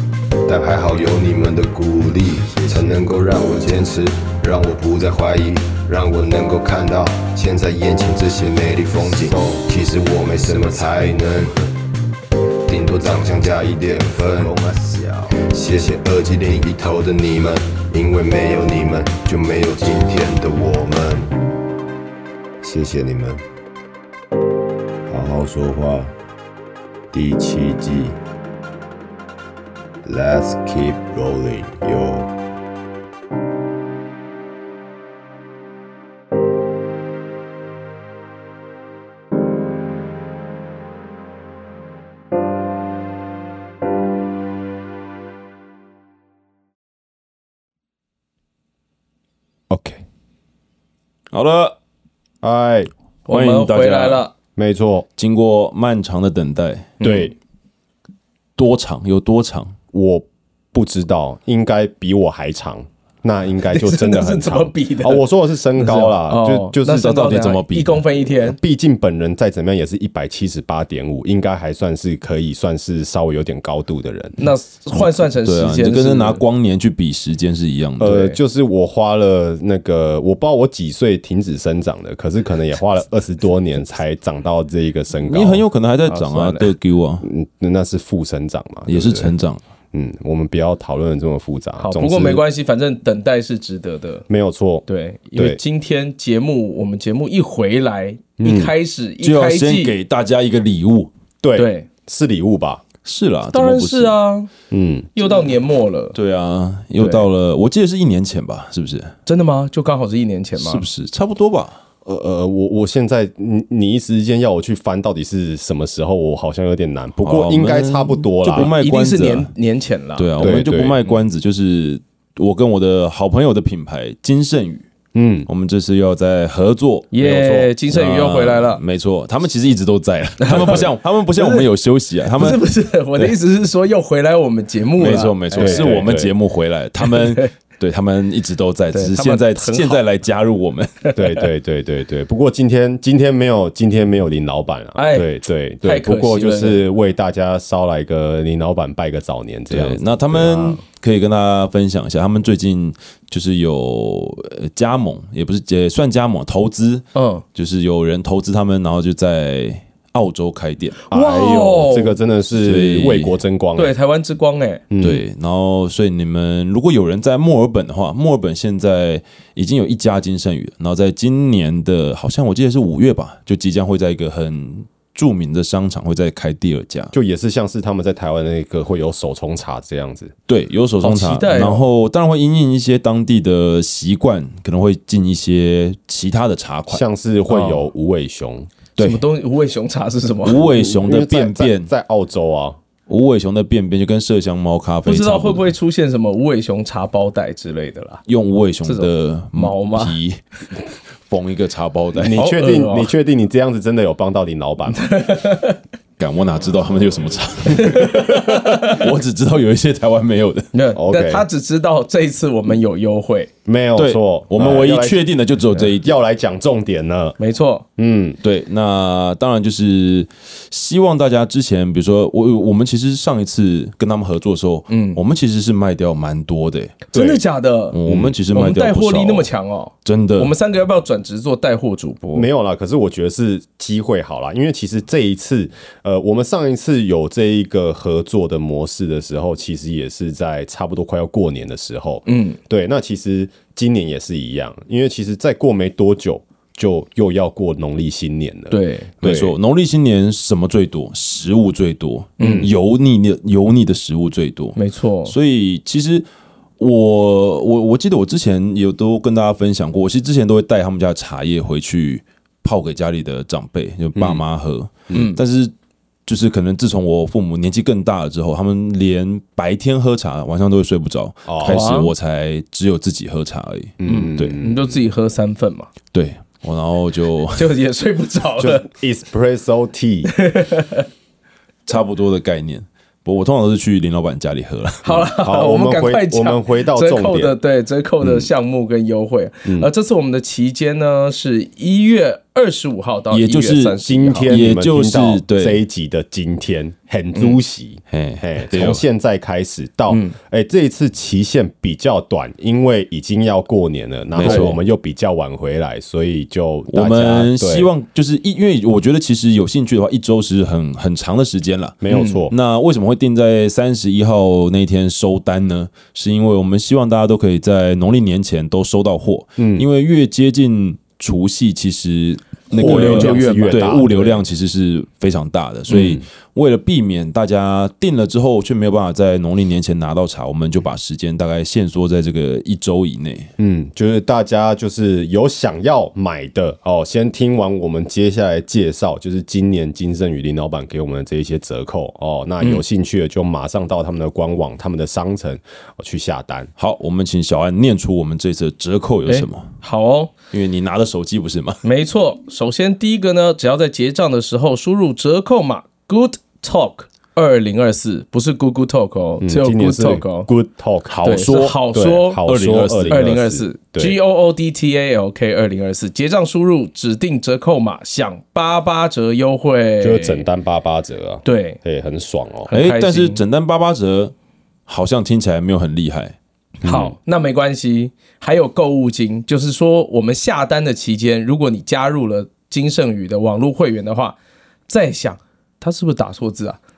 但还好有你们的鼓励，才能够让我坚持，让我不再怀疑，让我能够看到现在眼前这些美丽风景。其实我没什么才能，顶多长相加一点分。谢谢耳机另一头的你们，因为没有你们，就没有今天的我们。谢谢你们，好好说话，第七季。Let's keep rolling, yo. ，OK，好了，哎，我欢迎们大回来家。了，没错，经过漫长的等待，嗯对，多长有多长？我不知道，应该比我还长，那 应该就真的很这是怎长。么比的哦，我说的是身高啦，哦就就那是身到高底怎样怎么比一公分一天，毕竟本人再怎么样也是一百七十八点五，应该还算是可以算是稍微有点高度的人。那换算成对时啊，你间就跟是着拿光年去比时间是一样的。呃，对就是我花了那个，我不知道我几岁停止生长的，可是可能也花了二十多年才长到这一个身高。你很有可能还在长啊，算了对 Q 啊，嗯，那是副生长嘛，也是对不对成长。嗯，我们不要讨论的这么复杂。好，总不过之没关系，反正等待是值得的。没有错，对，因为对今天节目，我们节目一回来，一开始一嗯就要开先季，给大家一个礼物。对对，是礼物吧？是啦，当然怎么不是是。啊，嗯，又到年末了，对啊，又对到了，我记得是一年前吧，是不是？真的吗？就刚好是一年前吗？是不是差不多吧？呃呃，我我现在你你一时间要我去翻到底是什么时候，我好像有点难。不好过我应该们差不多啦。就不卖一定关子是啊年年前啦。对啊，我对们就不对卖关子，就是我跟我的好朋友的品牌金盛宇，嗯，我们这次又要再合作。没有耶，错金圣宇又回来啊了。没错，他们其实一直都 在了，他们不像他们不像我们有休息啊，他不是们不是，我的意思是说又回来我们节目了。没错没错，对是对我们对节目回来，他 们对他们一直都在，对只是他们现在很好现在来加入我 们，对对对对对。不过今天今天没有今天没有林老板啊，哎对对太对。可惜不过就了是为大家捎来个林老板拜个早年这样啊对，子。那他们可以跟大家分享一下，他们最近就是有呃加盟，也不是也算加盟，投资，嗯，就是有人投资他们，然后就在澳洲开店，哇哎哦呦，这个真的所是以为国争光啊。对，台湾之光哎，嗯，对，然后所以你们如果有人在墨尔本的话，墨尔本现在已经有一家金圣宇了，然后在今年的好像我记得是五月吧，就即将会在一个很著名的商场会再开第二家，就也是像是他们在台湾那个会有手冲茶这样子。对，有手冲茶，好期待哦然后当然会因应一些当地的习惯，可能会进一些其他的茶款，像是会有无尾熊，对什么东西？无尾熊茶是什么？哦无尾熊因的为在便便，在在澳洲啊，无尾熊的便便就跟麝香猫咖啡不知差道不会多不会出现什么无尾熊茶包袋之类的啦。用无尾熊这种的毛吗皮缝一个茶包袋。你好确恶定？啊哦你确定你这样子真的有帮到你老 板吗？敢我哪知道他们有什么茶？ 我只知道有一些台湾没有的。那 OK 那他只知道这一次我们有优惠，没有对错，，我们唯哎呃一要来确定的就只有这一点。要来讲重点了。没错，嗯，对，那当然就是希望大家之前，比如说我我们其实上一次跟他们合作的时候，嗯，我们其实是卖掉蛮多的、欸真的对嗯假的？我们其实嗯我卖们掉带不货少力那么强哦，真的，我们三个要不要转职做带货主播？没有啦，可是我觉得是机会好啦，因为其实这一次，呃，我们上一次有这一个合作的模式的时候，其实也是在差不多快要过年的时候，嗯，对。那其实今年也是一样，因为其实再过没多久就又要过农历新年了，，对，没错，农历新年什么最多？食物最多，嗯，油腻的油腻的食物最多，没错，所以其实我我我记得我之前有都跟大家分享过，我其实之前都会带他们家的茶叶回去泡给家里的长辈，就爸妈喝。嗯，但是就是可能自从我父母年纪更大了之后，他们连白天喝茶，晚上都会睡不着，哦开始我才只有自己喝茶而已。嗯，对你就自己喝三份 嘛，对，我然后就 就也睡不着就了。 espresso tea，差不多的概念。不，我通常都是去林老板家里喝了。 好了，好我我们赶回快讲我们回到折重扣的点嗯对折扣的项目跟优惠。呃，这次我们的期间呢是一月二十五号到一也月就是三十今天也你们就是听到对这一集的今天，很主席，嗯嘿嘿嘿， 对哦从现在开始到，嗯哎，这一次期限比较短，因为已经要过年了，然没后错我们又比较晚回来，所以就大我家们对希望就是一，因为我觉得其实有兴趣的话，一周是很很长的时间了。没有嗯错，那为什么会定在三十一号那天收单呢？是因为我们希望大家都可以在农历年前都收到货，嗯，因为越接近除夕，其实那个物流量是越对大嗯物流量其实是非常大的，所以为了避免大家订了之后却没有办法在农历年前拿到茶，我们就把时间大概限缩在这个一周以内。嗯，就是大家就是有想要买的哦，先听完我们接下来介绍，就是今年金盛宇林老板给我们的这一些折扣哦，那有兴趣的就马上到他们的官网、他们的商城、哦、去下单。好，我们请小安念出我们这次的折扣有什么？好哦，因为你拿的手机不是吗？没错。首先第一个呢，只要在结账的时候输入折扣码 Good Talk 二零二四，不是 Google Talk 哦，只有嗯今年 Good 是 Talk 哦。 Good Talk，好对说是好对说好说2024二零二四对 G O O D T A L K 二零二四结账输入指定折扣码享八八折优惠，哎就是整单八八折啊，对，对，很爽哦。很诶开心但是整单八八折好像听起来没有很厉害。嗯好，那没关系。还有购物金，就是说我们下单的期间，如果你加入了金盛宇的网络会员的话，再想他是不是打错字啊？